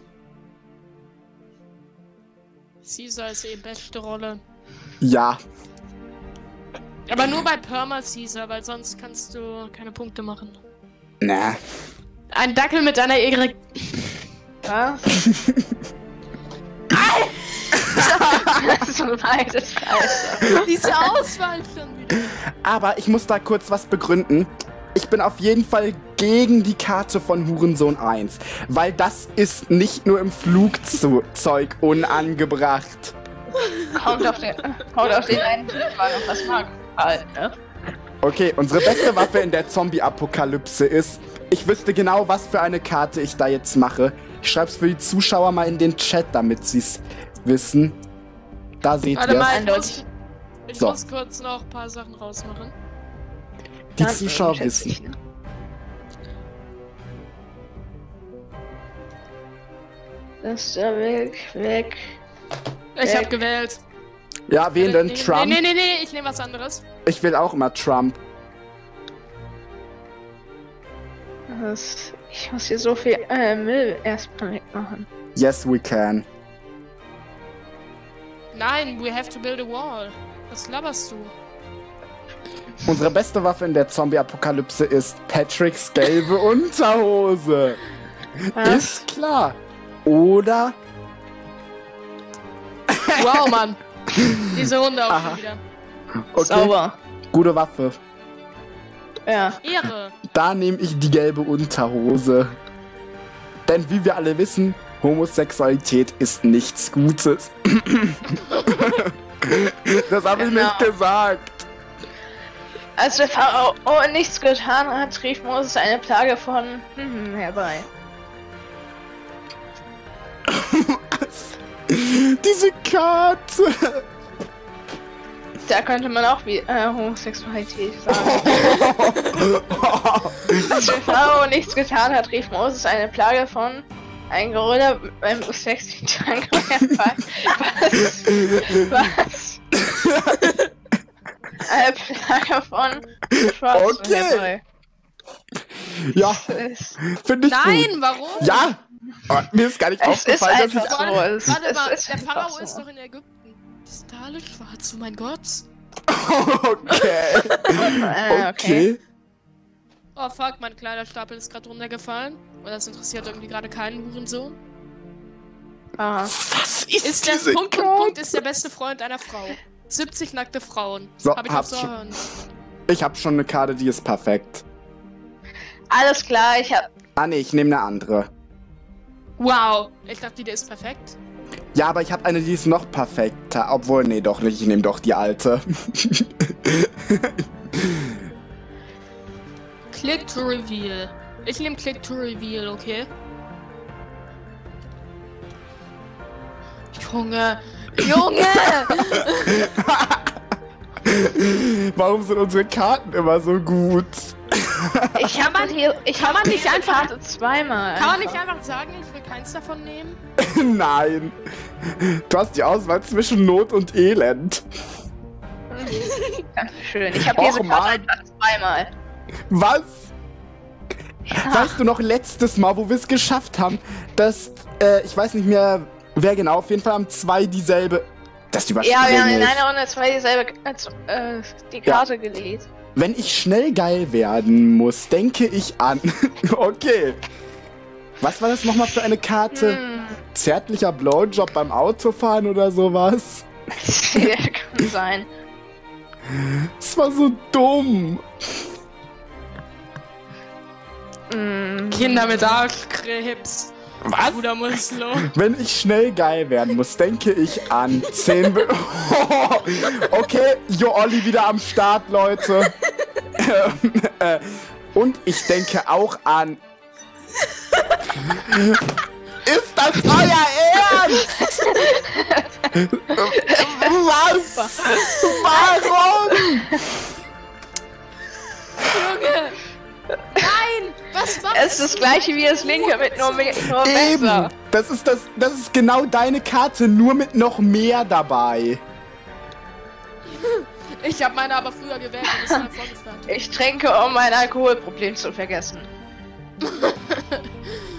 Caesar ist eh beste Rolle. Ja, Aber nur bei Perma Caesar, weil sonst kannst du keine Punkte machen. na. Ein Dackel mit einer Ehre. Was? Diese Auswahl schon wieder. Aber ich muss da kurz was begründen. Ich bin auf jeden Fall gegen die Karte von Hurensohn 1, weil das ist nicht nur im Flugzeug unangebracht. Kommt auf den, kommt auf den einen und was mag halt, ne? Okay, unsere beste Waffe in der Zombie-Apokalypse ist, ich wüsste genau, was für eine Karte ich da jetzt mache. Ich schreib's für die Zuschauer mal in den Chat, damit sie's wissen. Da seht Warte ihr mal, ich Eindeutig. muss, ich So. muss kurz noch ein paar Sachen rausmachen. Die Zuschauer wissen. ne? Das ist der Weg, weg. Ich Äh. hab gewählt. Ja, wen denn? Trump? Nee, nee, nee, nee, ich nehme was anderes. Ich will auch immer Trump. Das, ich muss hier so viel äh, Müll erstmal wegmachen. Yes, we can. Nein, we have to build a wall. Was laberst du? Unsere beste Waffe in der Zombie-Apokalypse ist Patricks gelbe Unterhose. Was? Ist klar. Oder Wow, Mann. Diese Runde auch Aha. schon wieder. okay, Sauber. gute Waffe. Ja. Ehre. Da nehme ich die gelbe Unterhose. Denn wie wir alle wissen, Homosexualität ist nichts Gutes. das habe ich Genau. nicht gesagt. Als der Pharao oh, nichts getan hat, rief Moses eine Plage von hm, herbei. Diese Karte. Da könnte man auch wie äh, Homosexualität sagen. Als der Pharao nichts getan hat, rief Moses eine Plage von ein Gorilla beim sexy Tango herbei. Was? Was? Eine Plage von Schwarzen Okay. ja, Es, finde ich Nein, gut. warum? Ja. Aber mir ist gar nicht es aufgefallen, dass ich... so. Warte, mal, ist der Pharao so. ist doch in Ägypten. Ist da alles schwarz? Oh mein Gott. Okay. Äh, okay. Okay. Oh fuck, mein Kleiderstapel ist gerade runtergefallen. Und das interessiert irgendwie gerade keinen Hurensohn. Aha. Was ist, Ist der diese Punkt, Punkt? Punkt ist der beste Freund einer Frau. 70 nackte Frauen. So, Hab ich hab's auf so schon. hören. Ich habe schon eine Karte, die ist perfekt. Alles klar, ich hab. Ah nee, ich nehme eine andere. Wow. Ich dachte, die ist perfekt. Ja, aber ich habe eine, die ist noch perfekter. Obwohl, nee, doch nicht. Ich nehme doch die alte. Click to reveal. Ich nehme Click to reveal, okay? Junge. Junge! Warum sind unsere Karten immer so gut? Ich hab man hier. Ich Kann hab man nicht einfach- Karte zweimal. Kann man nicht einfach sagen, ich will keins davon nehmen? Nein. Du hast die Auswahl zwischen Not und Elend. Schön. Ich hab Och, diese Karte einfach zweimal. Was? Ja. Weißt du noch letztes Mal, wo wir es geschafft haben, dass, äh, ich weiß nicht mehr, wer genau, auf jeden Fall haben zwei dieselbe. Das überspringe Ja, wir haben in einer Runde zwei dieselbe äh, die Karte gelesen. Wenn ich schnell geil werden muss, denke ich an. okay. Was war das nochmal für eine Karte? Hm. Zärtlicher Blowjob beim Autofahren oder sowas? Ja, kann sein. Das war so dumm. Hm. Kinder mit Arschkrebs. Was? Bruder Muslo. Wenn ich schnell geil werden muss, denke ich an 10. Be okay, Jo Olli wieder am Start, Leute. Ähm, äh, Und ich denke auch an. Ist das euer Ernst? Was? Warum? Junge! Nein! Was war Es ist das gleiche wie das linke mit nur, me- nur besser. Eben. Das ist, das, das ist genau deine Karte, nur mit noch mehr dabei. Ich habe meine aber früher gewählt und ist halt vorgefertigt. Ich trinke, um mein Alkoholproblem zu vergessen.